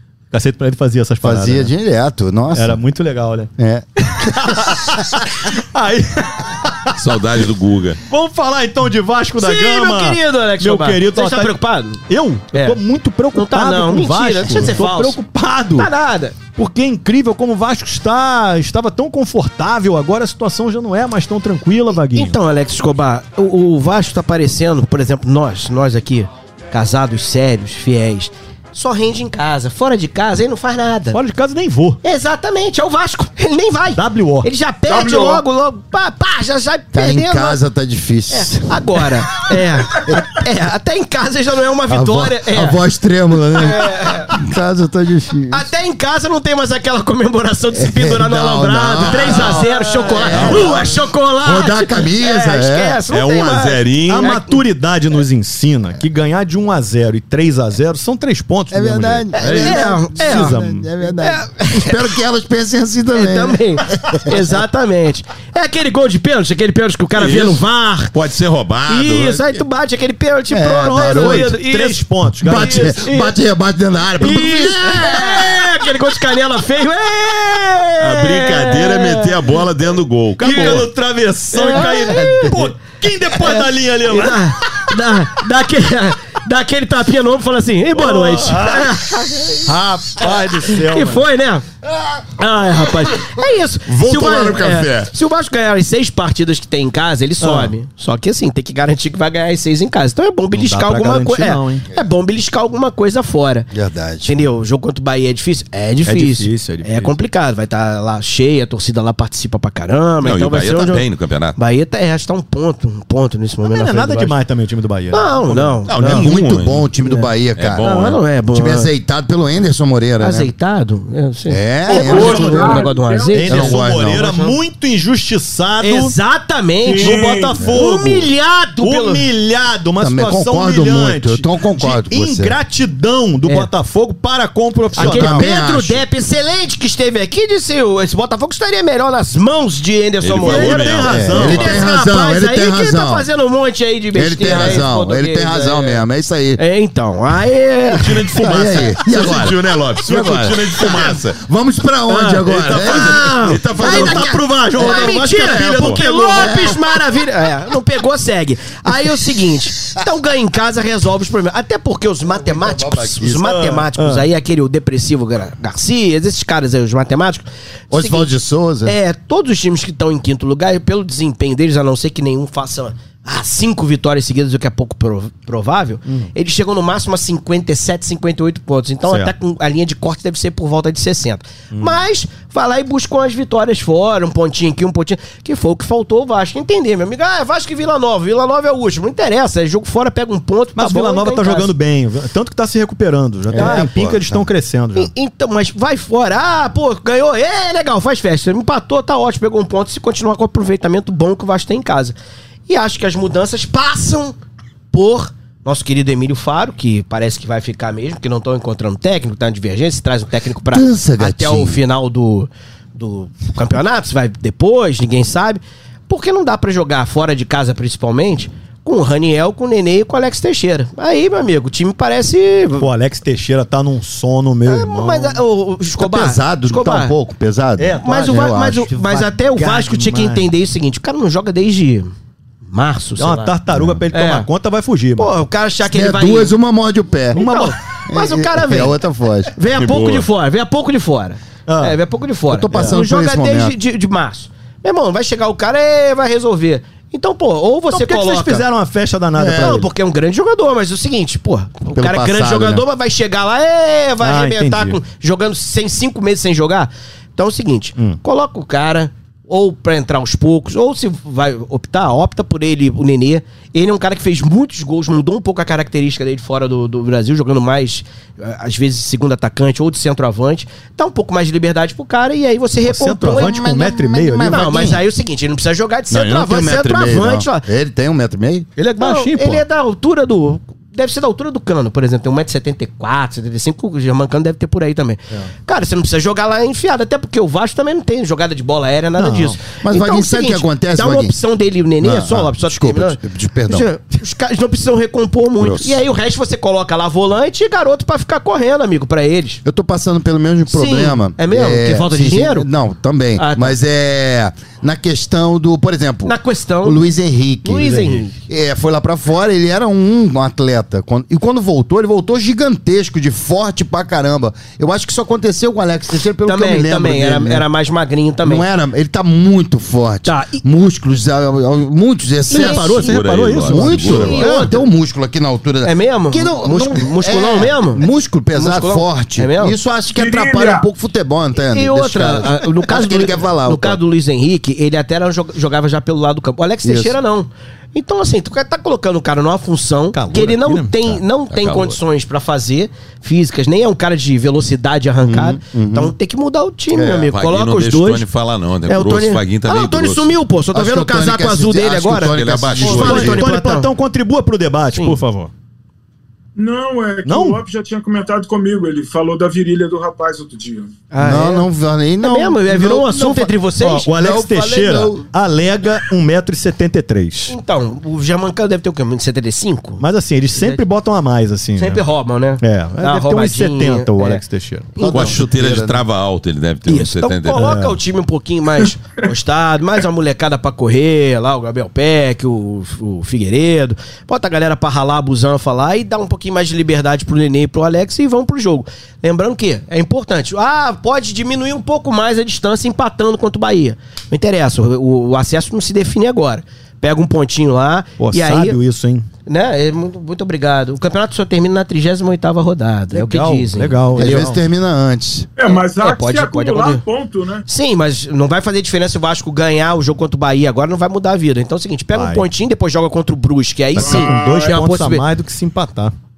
cacete pra ele fazia essas paradas. Fazia né? direto, nossa. Era muito legal, né? É. Aí, Saudade do Guga. vamos falar então de Vasco da Sim, Gama. meu querido Alex Meu Escobar. querido, Você ó, está tá- preocupado? Eu? É. Tô muito preocupado Não tá, não. com o Mentira, Vasco. deixa de ser Tô falso. preocupado. Tá nada. Porque é incrível como o Vasco está, estava tão confortável, agora a situação já não é mais tão tranquila, Vaguinho. Então, Alex Escobar, o, o Vasco tá parecendo, por exemplo, nós, nós aqui, casados sérios, fiéis, só rende em casa. Fora de casa, ele não faz nada. Fora de casa nem vou. Exatamente, é o Vasco. Ele ele nem vai. W.O.. Ele já perde W.O.. logo, logo. Pá, pá, já sai um Tá em perdendo. casa, tá difícil. É, agora, é, é, até em casa já não é uma A, vo- vitória. é. a voz trêmula, né? Em casa tá difícil. Até em casa não tem mais aquela comemoração de se pendurar no não, É não. É. alambrado. 3x0, chocolate. Rua, chocolate. Rodar a camisa, É, esquece. É não tem um a mais. A zerinho. maturidade nos ensina que ganhar de 1 a 0 e 3 a 0 são três pontos. É do mesmo verdade. jeito. É verdade. É, é. Precisa- É verdade. Espero que elas pensem assim também. É, também. Exatamente. É aquele gol de pênalti, aquele pênalti que o cara vê Isso. no VAR. Pode ser roubado. Isso, aí tu bate aquele pênalti É, pronto. garoto. Pedro. Isso. Três pontos, galera. Bate, Isso, isso. bate e rebate dentro da área. Isso. É, aquele gol de canela feio. É. A brincadeira é meter a bola dentro do gol. Fica Acabou. no travessão e cai um pouquinho depois da linha ali, E lá. Dá, dá, dá, aquele, dá aquele tapinha no ombro e fala assim, ei, boa noite. ah, Rapaz do céu. Que mano. foi, né? Ah. Ai, rapaz. É isso. Vou Se o tomar Vasco- um café. Ah. é, se o Vasco ganhar as seis partidas que tem em casa, ele sobe. Só que assim, tem que garantir que vai ganhar as seis em casa. Então é bom beliscar dá pra alguma garantir coisa. não, hein? É, é bom beliscar alguma coisa fora. É. Verdade. Entendeu? O jogo contra o Bahia é difícil? É difícil. difícil, é difícil. complicado. Vai estar lá cheia, a torcida lá participa pra caramba. Não, e então o vai Bahia ser um tá jogo- bem no campeonato. Bahia tá, é, acho que tá um ponto, um ponto nesse momento. Não na é frente nada do Vasco. demais né? Tá também o time do Bahia. Não, não. Não, É não. muito ruim. bom o time do Bahia, cara. bom, Não, né? não é O bom. time é aceitado pelo Anderson Moreira, né? Azeitado? Eu sei. É, Pô, é. hoje, o negócio do azeite. Eu não Anderson gosto, não. Moreira, Tá muito injustiçado Exatamente. no Botafogo. Humilhado pelo... Humilhado, uma Também situação concordo humilhante. muito, eu tô- concordo de com você. Ingratidão do É. Botafogo para com o profissional. Aquele também Pedro acho. Depp, excelente, que esteve aqui, disse "O- esse Botafogo estaria melhor nas mãos de Anderson Ele foi Moreira. humilhado. tem É, razão. mano. Esse ele tem rapaz razão, ele aí tem que tá razão. fazendo um monte aí de Ele tem besteira. aí, razão, ele tem português, razão é. mesmo, é isso aí. É, então, aí... Cortina de fumaça. Aí, É, aí. E Você agora? sentiu, né, Lopes? E Sua agora? cortina de fumaça. Vamos Ah, pra onde agora? É? Ele tá Ah, fazendo. Ele tá fazendo. Aí daqui- pro Vasco, É, Rodolfo, acho que é mentira, filha do porque Pelô, né? Lopes, maravilha. É, não pegou, segue. Aí é o seguinte: então ganha em casa, resolve os problemas. Até porque os matemáticos, os matemáticos aí, aquele o depressivo Gar- Garcia, esses caras aí, os matemáticos. Oswaldo de Souza. É, todos os times que estão em quinto lugar, pelo desempenho deles, a não ser que nenhum faça ah, cinco vitórias seguidas, o que é pouco prov- provável, Hum. eles chegam no máximo a 57, 58 pontos. Então, Certo. Hum. até com a linha de corte deve ser por volta de 60. Mas, vai lá e busca umas vitórias fora, um pontinho aqui, um pontinho. Que foi o que faltou o Vasco. Entender, meu amigo. Ah, é Vasco e Vila Nova. Vila Nova é o último. Não interessa. É jogo fora, pega um ponto. Mas o Vila bom, Nova e tá ganha em casa. jogando bem, tanto que tá se recuperando. Já tem um É, tempinho pô, que eles estão tá. crescendo. já. E- Então, mas vai fora. Ah, pô, ganhou. É, legal, faz festa. Empatou, tá ótimo, pegou um ponto. Se continuar com o aproveitamento bom que o Vasco tem em casa. E acho que as mudanças passam por nosso querido Emílio Faro, que parece que vai ficar mesmo, que não estão encontrando técnico, tá em divergência, traz um técnico pra Dança, até gatinho. o final do, do campeonato, se vai depois, ninguém sabe. Porque não dá pra jogar fora de casa, principalmente, com o Raniel, com o Nenê e com o Alex Teixeira. Aí, meu amigo, o time parece. Pô, Alex Teixeira tá num sono, meu Ah, irmão. Mas ah, o, o Escobar, pesado, Escobar, tá um pouco pesado? É, tá, Mas, o, Eu Va- mas, acho. o- mas até o Devagar Vasco tinha que demais. entender o seguinte: o cara não joga desde março, É sei uma lá. tartaruga pra ele É. tomar conta, vai fugir. mano. Pô, o cara achar que É ele vai. duas, uma morde o pé. Uma Então, bo- Mas o cara É, vem. A outra foge. Vem a Que pouco boa. de fora, vem a pouco de fora. Ah. É, vem a pouco de fora. Eu tô passando Não por joga esse desde momento. de, de março. Meu irmão, vai chegar o cara e vai resolver. Então, pô, ou Então, você por que, que coloca. vocês fizeram uma festa danada pra Não, ele? porque é um grande jogador, mas é o seguinte, pô, o cara é grande passado, jogador, né? mas vai chegar lá, é, vai Ah, arrebentar entendi. com- jogando sem cinco meses sem jogar. Então é o seguinte, Hum. coloca o cara ou pra entrar aos poucos, ou se vai optar, opta por ele, o Nenê. Ele é um cara que fez muitos gols, mudou um pouco a característica dele fora do, do Brasil, jogando mais, eh, às vezes, segundo atacante ou de centroavante. Dá um pouco mais de liberdade pro cara e aí você recompõe. Centroavante com um metro e meio ali. Não, mas aí é o seguinte, ele não precisa jogar de Não, ele não tem um centroavante, metro e meio, centroavante, não. ó. Ele tem um metro e meio? Ele é Não, baixinho, pô. Ele é da altura do. Deve ser da altura do cano, por exemplo. Tem 1,74m, 75 O Germán Cano deve ter por aí também. É. Cara, você não precisa jogar lá enfiado, até porque o Vasco também não tem jogada de bola aérea, nada Não. disso. Mas, Então, é Vaguinho, sabe o que seguinte, acontece, Dá uma Vaguinho? opção dele, o Nenê, Não, só, não, Lopes, só desculpa, terminando. de- de- perdão. Os caras não precisam recompor muito. Grosso. E aí o resto você coloca lá volante e garoto pra ficar correndo, amigo, pra eles. Eu tô passando pelo mesmo problema. é mesmo? Que falta de dinheiro? Não, também. Ah, tá. Mas é na questão do, por exemplo, Na questão. o Luiz Henrique. Luiz Henrique. É, foi lá pra fora, ele era um atleta. Quando- E quando voltou, ele voltou gigantesco, de forte pra caramba. Eu acho que isso aconteceu com o Alex Teixeira, pelo que eu me Também, lembro. também. dele, Era, né? era mais magrinho também. Não é era, ele tá muito forte. Tá, e- Músculos, ah, ah, muitos excessos. Você reparou? Você Segura reparou aí, isso? Lopes. Muitos isso? agora. É, tem um músculo aqui na altura. da- É mesmo? Que não, Muscu- não- é, musculão mesmo? Músculo pesado, Musculão? forte. É mesmo? Isso acho que Virilha. atrapalha um pouco o futebol, Antônio. E outra, ah, no caso, que do, ele quer falar. no o caso do Luiz Henrique, ele até era jo- jogava já pelo lado do campo. O Alex Isso. Teixeira não. Então, assim, tu tá colocando o cara numa função Calor que ele não aqui, né? tem, Tá, não tá tem calor. condições pra fazer físicas, nem é um cara de velocidade arrancada. Uhum, Então tem que mudar o É, time, meu amigo. Vaguinho Coloca não os deixa o dois. Tony falar, não. É, É, grosso, o Vaguinho tá ah, meio o Tony grosso. sumiu, pô. Só tô Acho vendo o que o Tony casaco quer se- azul dele acho que o agora. Tony Ele quer se abaixou desfazer. Fala, Tony, Tony um Platão. Platão. contribua pro debate, por favor. Não, é que Não? o Lopes já tinha comentado comigo. Ele falou da virilha do rapaz outro dia. Ah, não, é? não, não, nem não. É mesmo? É, virou Não, um assunto não, entre vocês? Ó, o Alex Não, falei Teixeira não. alega 1,73m. Então, o Germancano deve ter o quê? Um 75? Mas assim, eles sempre botam a mais, assim. Sempre né? roubam, né? É, Dá uma deve ter uns roubadinha, 70 o é. Alex Teixeira. Com a chuteira de trava alta, ele deve ter um uns Isso, então 70. coloca o time um pouquinho mais gostado, mais uma molecada pra correr, lá o Gabriel Peck, o, o Figueiredo. Bota a galera pra ralar, abusando, falar e dá um pouquinho mais de liberdade pro Nenê e pro Alex e vão pro jogo. Lembrando que é importante. Ah, pode diminuir um pouco mais a distância empatando contra o Bahia. Não interessa, o, o- o acesso não se define agora. Pega um pontinho lá Pô, e aí... sábio isso, hein? Né? é, Muito, muito obrigado. O campeonato só termina na 38ª rodada, é um- o que Legal, dizem. legal. Às vezes termina antes. É, mas É, há que pode- se pode acumular acontecer. ponto, né? Sim, mas não vai fazer diferença se o Vasco ganhar o jogo contra o Bahia agora, não vai mudar a vida. Então é o seguinte, pega Vai. um pontinho, depois joga contra o Brusque, aí Vai sim. ficar tá com dois tem uma pontos a possibi- mais do que se empatar.